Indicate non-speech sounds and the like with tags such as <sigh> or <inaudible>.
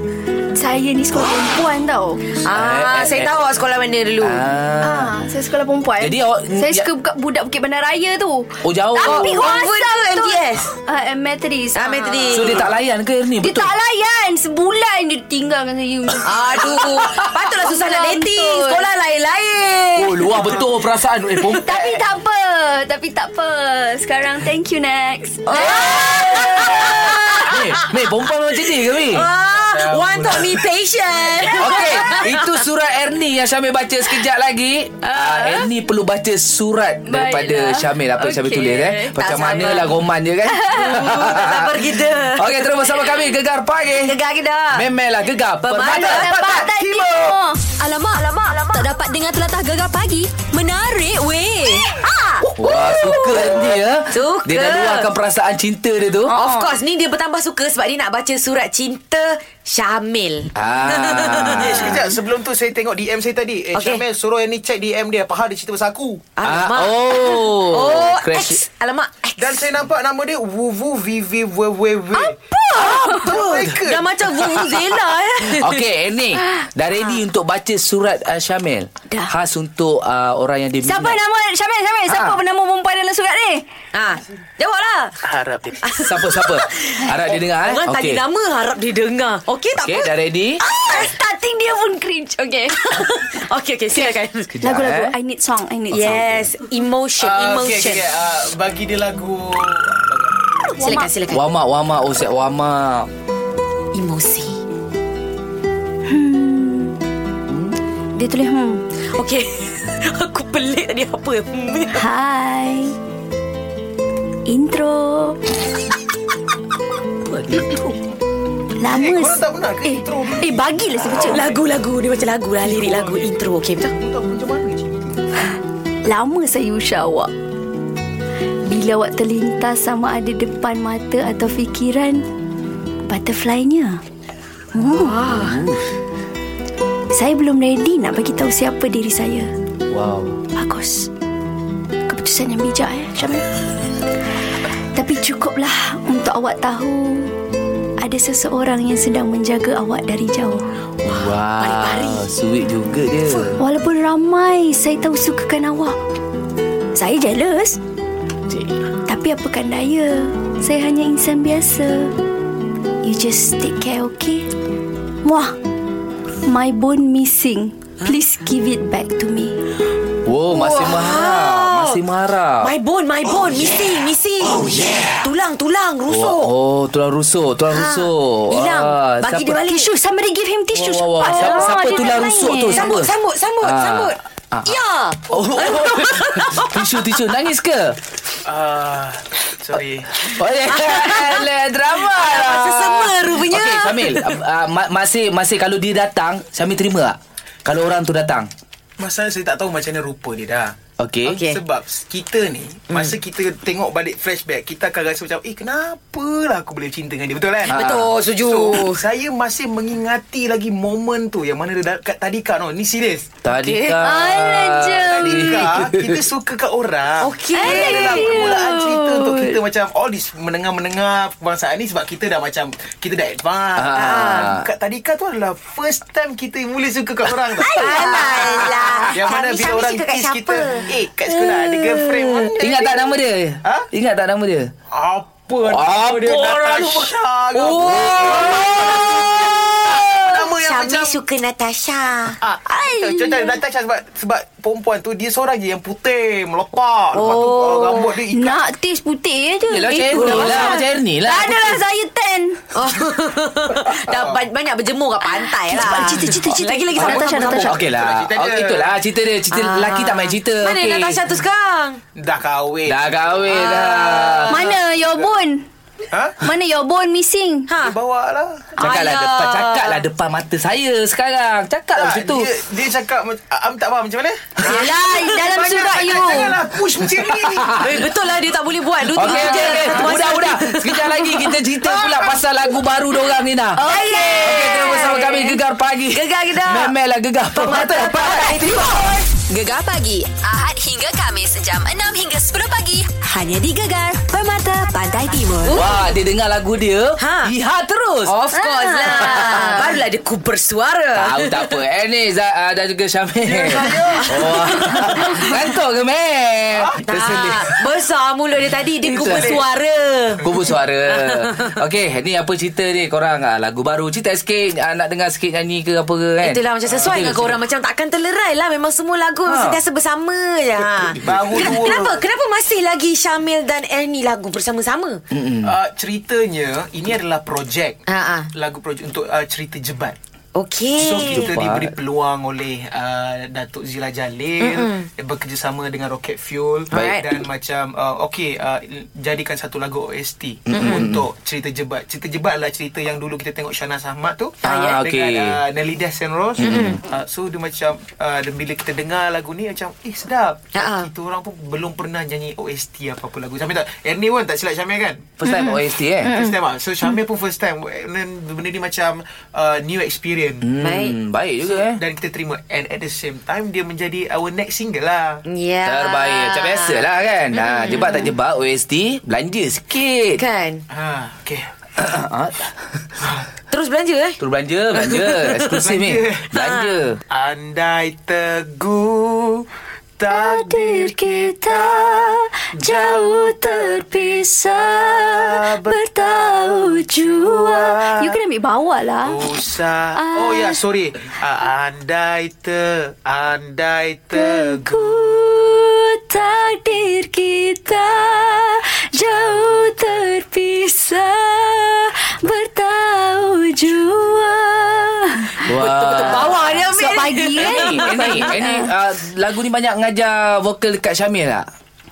Saya ni <gasps> sekolah perempuan tau. Ah, Eh, eh, saya eh. tahu awak sekolah mana dulu. Ah. Ah, saya sekolah perempuan. Jadi awak- saya ya- suka buka budak Bukit Bandar Raya tu. Oh, jauh. Tapi Oh, convert kuasa ke MTS? Ah, uh, Methodist. Ah, Methodist. So, dia tak layan ke Ernie? Dia Betul? tak layan Sebulan dia tinggalkan saya macam tu. Aduh. Ah, Patutlah susah nak Betul, dating. betul. Sekolah lain-lain. Oh, luar betul perasaan. Eh, pom- Tapi tak apa Tapi tak apa Sekarang thank you next Mei, Mei, perempuan macam ni ke, Mei? Ah, one taught me patient. Okey, itu surat Ernie yang Syamil baca sekejap lagi. Ah, Ernie perlu baca surat daripada Baiklah. Syamil apa yang Syamil Okey. tulis eh. Tak Macam sabar. manalah roman dia kan. <laughs> tak sabar kita. Okey, terus bersama kami Gegar Pagi. Gegar kita. Memelah Gegar Pemata. Pemata. Tempat Tempat timur Alamak, alamak, alamak. Tak dapat dengar telatah gegar pagi. Menarik, weh. Ha! Wah, suka nanti ya. Suka. Dia dah luahkan perasaan cinta dia tu. Oh. Of course Ni dia bertambah suka Sebab dia nak baca surat cinta Syamil <laughs> Eh, Ah. sekejap sebelum tu saya tengok DM saya tadi. Eh, Okey. okay. Syamil suruh yang ni check DM dia. Faham dia cerita pasal aku. Alamak Ah, oh. Oh Crash. X Alamak X Dan saya nampak nama dia Wuvu Vivi Wewe We. Apa? Apa mereka? Dah macam Vuvuzela eh Okey, Eni. Dah ready Ah. untuk baca surat uh, Syamil? Dah. Khas untuk uh, orang yang dia Siapa minat. nama Syamil Syamil Siapa Ah. nama perempuan dalam surat ni ha. Jawablah Harap dia. Ah, Siapa, siapa? <laughs> Harap dia dengar. eh? Orang tanya Okey. nama Harap dia dengar Okey tak Okey, apa <laughs> dah ready? ah, Starting dia pun cringe Okay Okey okey silakan Sekejap, Lagu-lagu eh. I need song I need song Yes Emotion Ah, okey, Emotion okey, okey. Ah, bagi dia lagu. Silakan silakan Warm up, warm up. Oh, siap warm up. Emosi Dia tulis hmm Okey <laughs> Aku pelik tadi apa Hmm. Hai Intro Lama Eh, korang s- tak pernah ke eh, intro? Eh bagilah saya baca Lagu-lagu Dia macam lagu lah Lirik lagu Intro Okey betul Aku tak tahu macam mana cerita. Lama saya usah awak Bila awak terlintas sama ada depan mata atau fikiran Butterfly-nya hmm. Saya belum ready nak bagi tahu siapa diri saya Wow. Bagus Keputusan yang bijak eh Syamil Tapi cukuplah untuk awak tahu Ada seseorang yang sedang menjaga awak dari jauh Wow. Sweet juga dia. Walaupun ramai saya tahu sukakan awak Saya jealous Cik. Tapi apakan daya Saya hanya insan biasa You just take care okay Muah My bone missing Please give it back to me Wow, masih marah. Masih marah. Oh, My bone My bone Missing Missing Oh yeah Tulang-tulang Wah, Rusuk oh, tulang rusuk, tulang rusuk. Ah, Ah, hilang. Bagi siapa- dia balik. Tissue Somebody give him tissue Wah, wah, wah. Siapa, siapa tulang rusuk tu? Sambut Sambut Sambut Ah. Sambut Ah. Ya Oh, oh, oh. <laughs> tisu, tisu. Nangis ke? Ah, sorry. Oh, eh, <laughs> alah, drama lah. Ah, Sesama rupanya. Okey, Syamil. Uh, uh, ma- masih, masih kalau dia datang, Syamil terima tak? Kalau orang tu datang. Masalah saya tak tahu macam mana rupa dia dah. Okey. Okey. Sebab kita ni Masa kita tengok balik flashback Kita akan rasa macam Eh kenapa lah aku boleh cinta dengan dia Betul kan? Betul Setuju So, saya masih mengingati lagi momen tu yang mana dia dah- kat tadika no. Ni serius. Tadi Okey. kan. Alah, je. Tadika kita suka kat orang. Okey. Kita dalam permulaan cerita untuk kita macam all this menengah-menengah kebangsaan ni sebab kita dah macam kita dah advance. Ah. Ah, Kat tadika tu adalah first time kita mula suka kat orang tu. Ah. Alah Yang mana Syamil- bila Syamil orang suka kat kiss siapa? kita Eh kat sekolah ada girlfriend pun. Ingat tak nama dia? Ha? Ingat tak nama dia? Apa Apa nama dia orang tu? Natasha ke apa? Nama yang Syamil macam suka Natasha Ah, contoh Natasha sebab sebab perempuan tu dia seorang je yang putih, melepak. Lepas tu ah, rambut dia ikat. Nak tis putih je Yelah, macam Itu Ernie dah lah, pasal. macam Ernie lah, Tak adalah putih. saya tan Oh. Dah ba- banyak berjemur kat pantai lah Cepat, cerita, cerita, cerita. Lagi-lagi sama Natasha, sama, sama. Natasha. Okey lah. Cerita dia. Okey, itulah cerita dia. Cerita lelaki tak main cerita. Mana Okey. Natasha Ah. tu sekarang? Dah kahwin. Dah kahwin lah. dah. Mana your bone Ha? Mana your bone missing Ha? Dia bawa lah. Cakaplah Ayah. depan cakaplah depan mata saya sekarang. Cakaplah Tak, Ah, macam tu. dia, dia cakap mac- Am tak faham macam mana? Yelah Dalam Banyak surat sangat, you Janganlah push macam ni. Eh, betul lah dia tak boleh buat. Dulu Okey tiga okey je. okey. Masa- Udah udah. Sekejap lagi kita cerita pula pasal lagu baru dorang ni dah. Okey. Okey, terus bersama kami Gegar Pagi. ya, Gegar kita. Memelah gegar pemata pantai timur. Gegar pagi. Ahad hingga Kamis. Jam 6 hingga 10 pagi. Hanya di Gegar. Permata Pantai Timur. Wah, dia dengar lagu dia. Ha. Iha terus. Ah. Of course lah. <laughs> Barulah dia ku bersuara. Tahu tak apa Eh ni Zah, uh, Dan juga Syamil oh. <laughs> Ngantuk ke Mel Terselit Tak. Besar mulut dia tadi. Dia ku Betul. bersuara. Kubur suara Okay Ni apa cerita ni Korang ah, lagu baru Cerita sikit ah, Nak dengar sikit nyanyi ke apa ke kan Itulah macam sesuai dengan korang Macam takkan terlerai lah Memang semua lagu ha. Sentiasa bersama je ha. Baru Ken- dua. Kenapa? Kenapa masih lagi Syamil dan Ernie lagu bersama-sama? Hmm. Uh, Ah, ceritanya ini adalah projek. Ah, ah. Lagu projek untuk uh, ah, cerita jebat. Okey. So kita Cepat. diberi peluang oleh uh, Datuk Zila Jalil mm-hmm. bekerjasama dengan Rocket Fuel Baik. dan macam uh, okey uh, jadikan satu lagu OST mm-hmm. untuk cerita jebat. Cerita jebat lah cerita yang dulu kita tengok Shana Ahmad tu Ah, ya. dengan okey. uh, Nelly Des and Rose. Mm-hmm. Uh, so dia macam uh, dan bila kita dengar lagu ni macam eh sedap. Ah, ah. Kita orang pun belum pernah nyanyi OST apa-apa lagu. Sampai tak Ernie pun tak silap Syamil kan? First time OST eh First time ah. So Syamil pun first time Dan benda ni macam uh, new experience. Baik. Hmm, baik juga eh dan kita terima and at the same time dia menjadi our next single lah Ya. Terbaik Macam biasa lah kan ha, Jebak tak jebak OST Belanja sikit Kan. ha okey Ah, Terus belanja eh. Terus belanja Belanja <laughs> Eksklusif ni Belanja. Belanja andai teguh takdir kita jauh terpisah bertahu jua. You kena ambil bawah lah. usah oh ya sorry Ah, andai te andai teguh Ku takdir kita jauh terpisah bertahu jua. Wah. Ah. Betul-betul bawah dia ambil. Esok pagi kan? Ah, Eh, Ini, ini Ah. uh, lagu ni banyak mengajar vokal dekat Syamil tak?